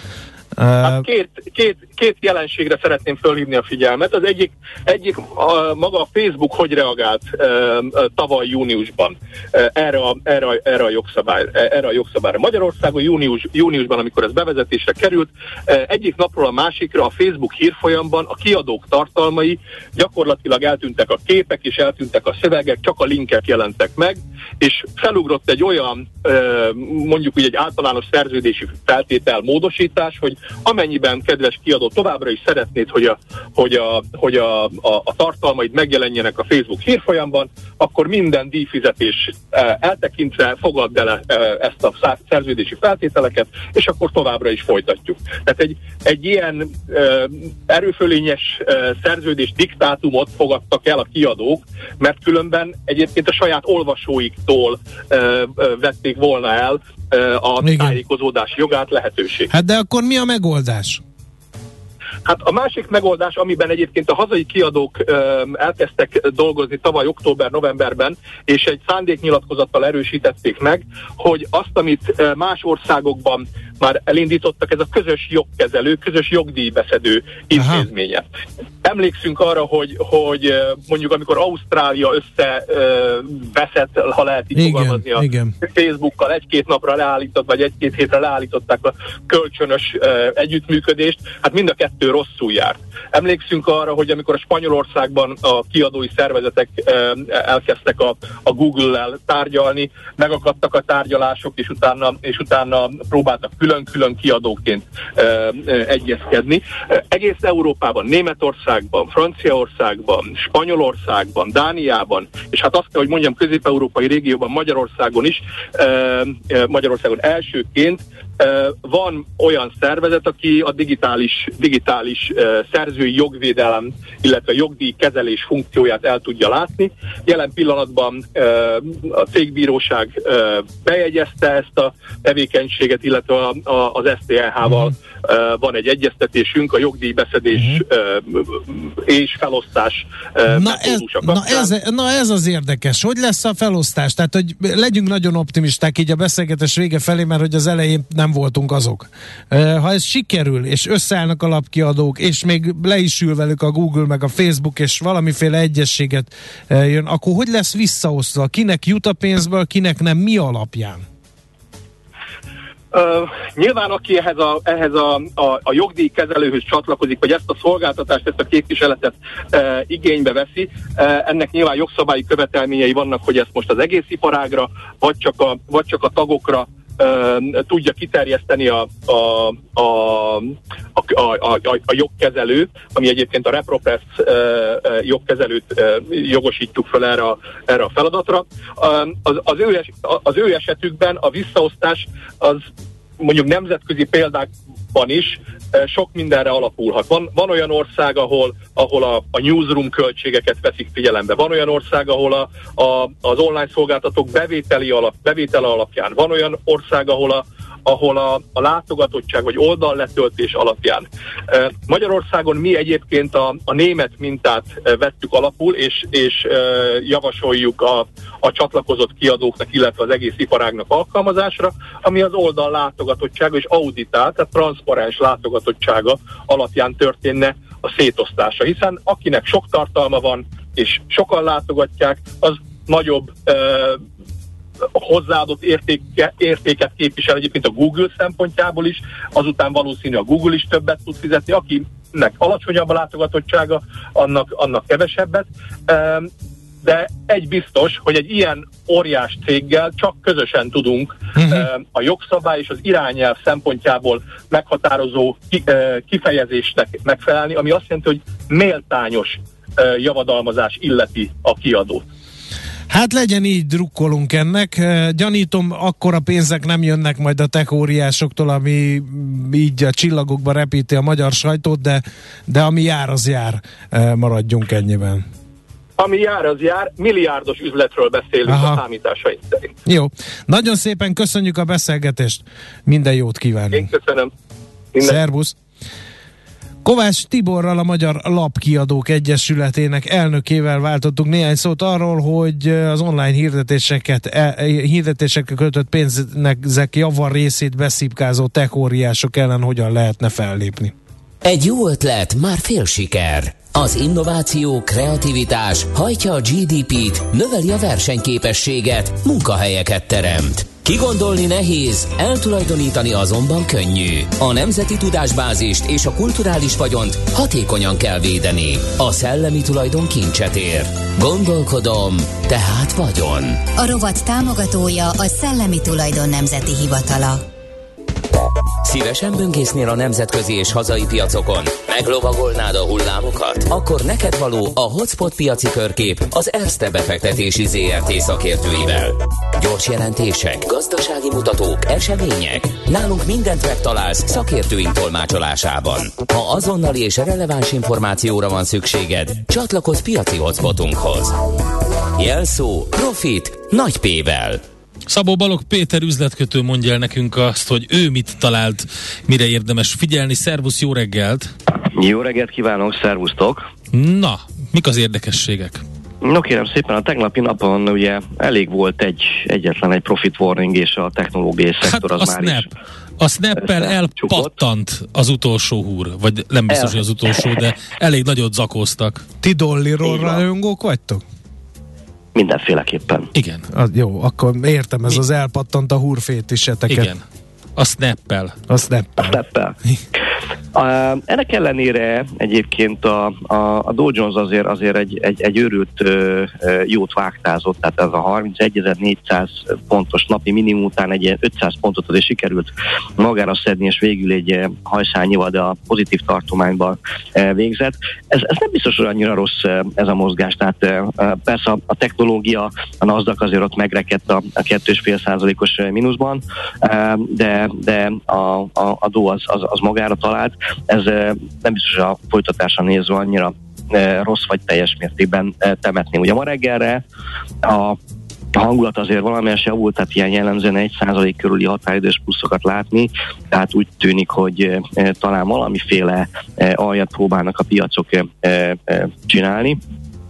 Hát két, két, két jelenségre szeretném fölhívni a figyelmet. Az egyik, egyik a, maga a Facebook hogy reagált e, e, tavaly júniusban e, erre, a, erre, a, erre, a jogszabály, erre a jogszabályra. Magyarországon június, júniusban, amikor ez bevezetésre került, e, egyik napról a másikra a Facebook hírfolyamban a kiadók tartalmai gyakorlatilag eltűntek a képek és eltűntek a szövegek, csak a linkek jelentek meg, és felugrott egy olyan, e, mondjuk úgy egy általános szerződési feltétel módosítás, hogy amennyiben, kedves kiadó, továbbra is szeretnéd, hogy a, hogy a, hogy a, a, a tartalmaid megjelenjenek a Facebook hírfolyamban, akkor minden díjfizetés e, eltekintve fogadd el e, ezt a szerződési feltételeket, és akkor továbbra is folytatjuk. Tehát egy, egy ilyen e, erőfölényes szerződés diktátumot fogadtak el a kiadók, mert különben egyébként a saját olvasóiktól vették volna el a Igen. tájékozódás jogát, lehetőség. Hát de akkor mi a megoldás? Hát a másik megoldás, amiben egyébként a hazai kiadók elkezdtek dolgozni tavaly október-novemberben, és egy szándéknyilatkozattal erősítették meg, hogy azt, amit más országokban már elindítottak, ez a közös jogkezelő, közös jogdíjbeszedő intézménye. Aha. Emlékszünk arra, hogy, hogy mondjuk amikor Ausztrália összeveszett, ha lehet így igen, fogalmazni a igen. Facebookkal, egy-két napra leállított, vagy egy-két hétre leállították a kölcsönös együttműködést, hát mind a kettő rosszul járt. Emlékszünk arra, hogy amikor a Spanyolországban a kiadói szervezetek elkezdtek a, a Google-lel tárgyalni, megakadtak a tárgyalások, és utána, és utána próbáltak külön-külön kiadóként egyezkedni. Egész Európában, Németországban, Franciaországban, Spanyolországban, Dániában, és hát azt kell, hogy mondjam, közép-európai régióban, Magyarországon is, Magyarországon elsőként van olyan szervezet, aki a digitális, digitális szerzői jogvédelem, illetve jogdíjkezelés funkcióját el tudja látni. Jelen pillanatban a cégbíróság bejegyezte ezt a tevékenységet, illetve az STLH-val uh-huh. van egy egyeztetésünk a jogdíjbeszedés uh-huh. és felosztás na ez, na, ez, na ez az érdekes. Hogy lesz a felosztás? Tehát, hogy legyünk nagyon optimisták így a beszélgetés vége felé, mert hogy az elején nem voltunk azok. Ha ez sikerül, és összeállnak a lapkiadók, és még le is ül velük a Google, meg a Facebook, és valamiféle egyességet jön, akkor hogy lesz visszaosztva? Kinek jut a pénzből, kinek nem, mi alapján? Uh, nyilván aki ehhez, a, ehhez a, a, a jogdíjkezelőhöz csatlakozik, vagy ezt a szolgáltatást, ezt a képviseletet uh, igénybe veszi, uh, ennek nyilván jogszabályi követelményei vannak, hogy ezt most az egész iparágra, vagy csak a, vagy csak a tagokra tudja kiterjeszteni a, a, a, a, a, a, a jogkezelő, ami egyébként a Repropress jogkezelőt jogosítjuk fel erre a, erre a feladatra. Az, az, ő az ő esetükben a visszaosztás az mondjuk nemzetközi példák is sok mindenre alapulhat. Van, van olyan ország, ahol, ahol a, a newsroom költségeket veszik figyelembe. Van olyan ország, ahol a, a, az online szolgáltatók bevételi alap, bevétele alapján. Van olyan ország, ahol a, ahol a, a látogatottság vagy oldalletöltés alapján. Magyarországon mi egyébként a, a német mintát vettük alapul, és, és javasoljuk a, a csatlakozott kiadóknak, illetve az egész iparágnak alkalmazásra, ami az oldal látogatottsága és auditált, tehát transzparens látogatottsága alapján történne a szétosztása. Hiszen akinek sok tartalma van, és sokan látogatják, az nagyobb hozzáadott értéke, értéket képvisel egyébként a Google szempontjából is, azután valószínű a Google is többet tud fizetni, akinek alacsonyabb a látogatottsága, annak, annak kevesebbet. De egy biztos, hogy egy ilyen óriás céggel csak közösen tudunk uh-huh. a jogszabály és az irányelv szempontjából meghatározó kifejezésnek megfelelni, ami azt jelenti, hogy méltányos javadalmazás illeti a kiadót. Hát legyen így, drukkolunk ennek. Gyanítom, akkor a pénzek nem jönnek majd a tech óriásoktól, ami így a csillagokba repíti a magyar sajtót, de, de ami jár, az jár. Maradjunk ennyiben. Ami jár, az jár. Milliárdos üzletről beszélünk Aha. a számításaink szerint. Jó. Nagyon szépen köszönjük a beszélgetést. Minden jót kívánunk. Én köszönöm. Minden. Szervusz. Kovács Tiborral a Magyar Lapkiadók Egyesületének elnökével váltottunk néhány szót arról, hogy az online hirdetéseket, e, hirdetésekre költött pénznek javar részét beszipkázó techóriások ellen hogyan lehetne fellépni. Egy jó ötlet, már fél siker. Az innováció, kreativitás hajtja a GDP-t, növeli a versenyképességet, munkahelyeket teremt. Kigondolni nehéz, eltulajdonítani azonban könnyű. A nemzeti tudásbázist és a kulturális vagyont hatékonyan kell védeni. A szellemi tulajdon kincset ér. Gondolkodom, tehát vagyon. A rovat támogatója a Szellemi Tulajdon Nemzeti Hivatala. Szívesen böngésznél a nemzetközi és hazai piacokon? Meglovagolnád a hullámokat? Akkor neked való a Hotspot piaci körkép az Erste befektetési ZRT szakértőivel. Gyors jelentések, gazdasági mutatók, események. Nálunk mindent megtalálsz szakértőink tolmácsolásában. Ha azonnali és releváns információra van szükséged, csatlakozz piaci hotspotunkhoz. Jelszó Profit nagy P-vel. Szabó Balog Péter üzletkötő mondja el nekünk azt, hogy ő mit talált, mire érdemes figyelni. Szervusz, jó reggelt! Jó reggelt kívánok, szervusztok! Na, mik az érdekességek? No kérem szépen, a tegnapi napon ugye elég volt egy egyetlen egy profit warning, és a technológiai hát szektor az hát már snap. is a Snap-el elpattant az utolsó húr, vagy nem biztos, El. hogy az utolsó, de elég nagyot zakóztak. Ti Dolliról rajongók vagytok? Mindenféleképpen. Igen. Az, jó, akkor értem, ez Mi? az elpattant a húrfétiseteket. Igen. A snap-el. A snap-el. A snap-el. Uh, ennek ellenére egyébként a, a, a Dow Jones azért, azért egy, egy, egy őrült uh, jót vágtázott, tehát ez a 31.400 pontos napi minimum után egy 500 pontot azért sikerült magára szedni, és végül egy hajszányival, de a pozitív tartományban végzett. Ez, ez nem biztos, hogy annyira rossz ez a mozgás, tehát persze a, a technológia, a NASDAQ azért ott megrekedt a, a 2,5 százalékos mínuszban, uh, de, de a, a, a Dow az, az, az magára talált, ez nem biztos, a folytatásra nézve annyira rossz vagy teljes mértékben temetni. Ugye ma reggelre a a hangulat azért valamelyes javult, tehát ilyen jellemzően 1% körüli határidős pluszokat látni, tehát úgy tűnik, hogy talán valamiféle aljat próbálnak a piacok csinálni.